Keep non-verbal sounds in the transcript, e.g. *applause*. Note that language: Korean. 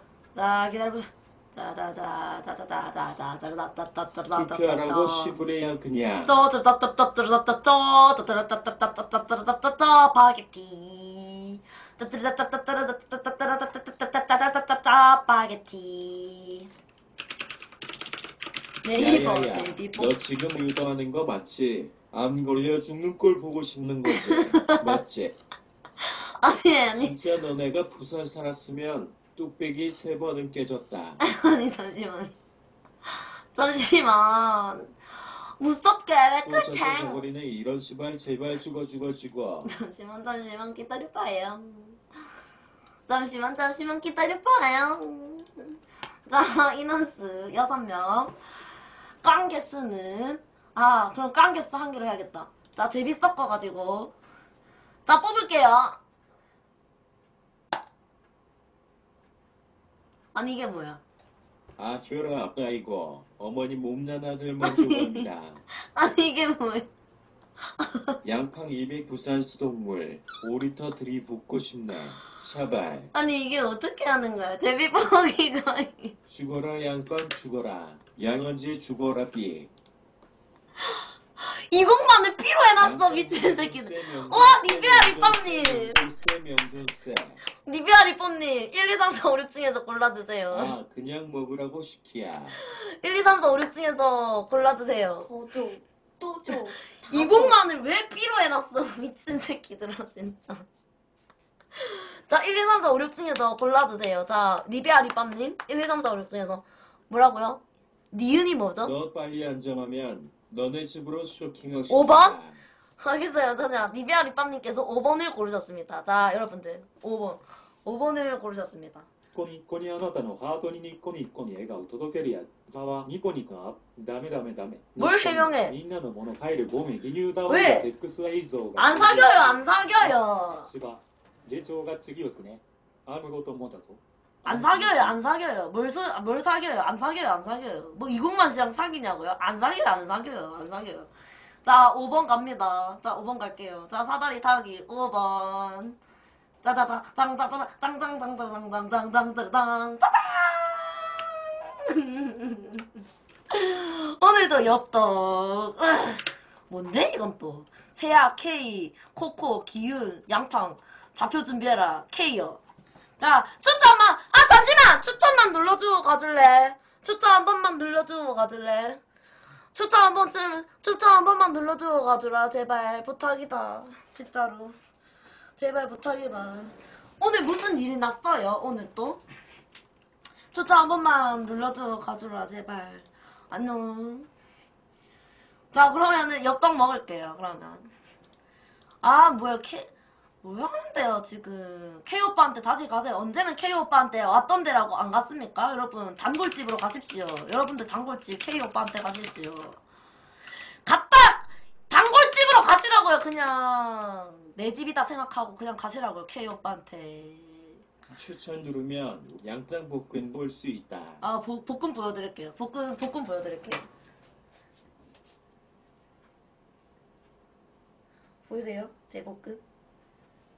자, 기다려보세요. 자, 자, 자, 자, 자, 자, 자, 자, 자, 자, 자, 자, 자, 자, 자, 자, 자, 네이버 야야야, 제비포 너 지금 유도하는 거 맞지? 암 걸려 죽는 꼴 보고 싶는 거지? *laughs* 맞지? 아니 아니 진짜 너네가 부산 살았으면 뚝배기 세 번은 깨졌다. *laughs* 아니 잠시만 잠시만 무섭게 왜또 저저 끝에 이런 시발 제발 죽어 죽어 죽어. 잠시만 잠시만 기다려봐요 잠시만 잠시만 기다려봐요 자 인원수 6명 깡개수는. 아 그럼 깡개수 한 개로 해야겠다. 자 제비 섞어가지고. 자 뽑을게요. 아니 이게 뭐야? 아 혈압 아이고 어머니 몸난 아들만 죽었다. 아니 이게 뭐야 양팡 200 부산 수돗물 5리터 들이붓고 싶네. 샤발 아니 이게 어떻게 하는 거야 제비 뽑기가 *laughs* 죽어라 양빵 죽어라. 양언지 죽어라 삐. 이것만을 피로 해놨어 미친 새끼들 와, 리비아 명존세. 니비아 리폼님 1, 2, 3, 4, 5, 6 중에서 골라주세요 아 그냥 먹으라고 시키야. 1, 2, 3, 4, 5, 6 중에서 골라주세요 거도 또 줘. 다 줘. 이 곡만을 왜 B로 해놨어 *laughs* 미친 새끼들아 진짜 자 1, 2, 3, 4, 5, 6 중에서 골라주세요 자 리비아 리밤님 1, 2, 3, 4, 5, 6 중에서 뭐라고요? 니은이 뭐죠? 너 빨리 안정하면 너네 집으로 쇼킹을 시킨다. 오번? 알겠어요 자 리비아 리밤님께서 5번을 고르셨습니다 자 여러분들 5번 5번을 고르셨습니다 個に1個にあなたのハートに1個に1個に笑顔届けるやつはニコニコアップダメダメダメ뭘 해명해? 민나의 모노 파일을 몸에 기뉴다운 섹스 에이조가 안 사겨요 안 사겨요. 아, 시바 예조가 즉이었네 아무것도 못하소 안 사겨요 안 사겨요. 뭘, 사, 뭘 사겨요 안 사겨요 안 사겨요. 뭐 이국만 시장 사귀냐고요? 안 사겨요 안 사겨요 안 사겨요. 자 5번 갑니다. 자 5번 갈게요. 자 사다리 타기 5번. 짜자자 땅땅땅 땅땅땅땅땅땅땅땅땅 짜잔 오늘도 엽떡 뭔데 이건 또 세아 K 코코 기윤 양팡 좌표 준비해라 K요 자 추천만 아 잠시만 추천만 눌러주고 가줄래 추천 한 번만 눌러주고 가줄래 추천 한 번쯤 추천 한 번만 눌러주고 가주라 제발 부탁이다 진짜로 제발 부탁이다 오늘 무슨 일이 났어요 오늘 또? 추천 한 번만 눌러주고 가주라 제발. 안녕. 자 그러면은 엽떡 먹을게요 그러면. 아 뭐야 케 뭐야 하는데요 지금? K 오빠한테 다시 가세요. 언제는 K 오빠한테 왔던 데라고 안 갔습니까? 여러분 단골집으로 가십시오. 여러분들 단골집 K 오빠한테 가십시오. 갔다 단골집으로 가시라고요 그냥. 내 집이다 생각하고 그냥 가시라고요 K 오빠한테. 추천 누르면 양탕 볶음 볼수 있다. 아 보, 볶음 보여드릴게요. 볶음 볶음 보여드릴게요. 보이세요? 제 볶음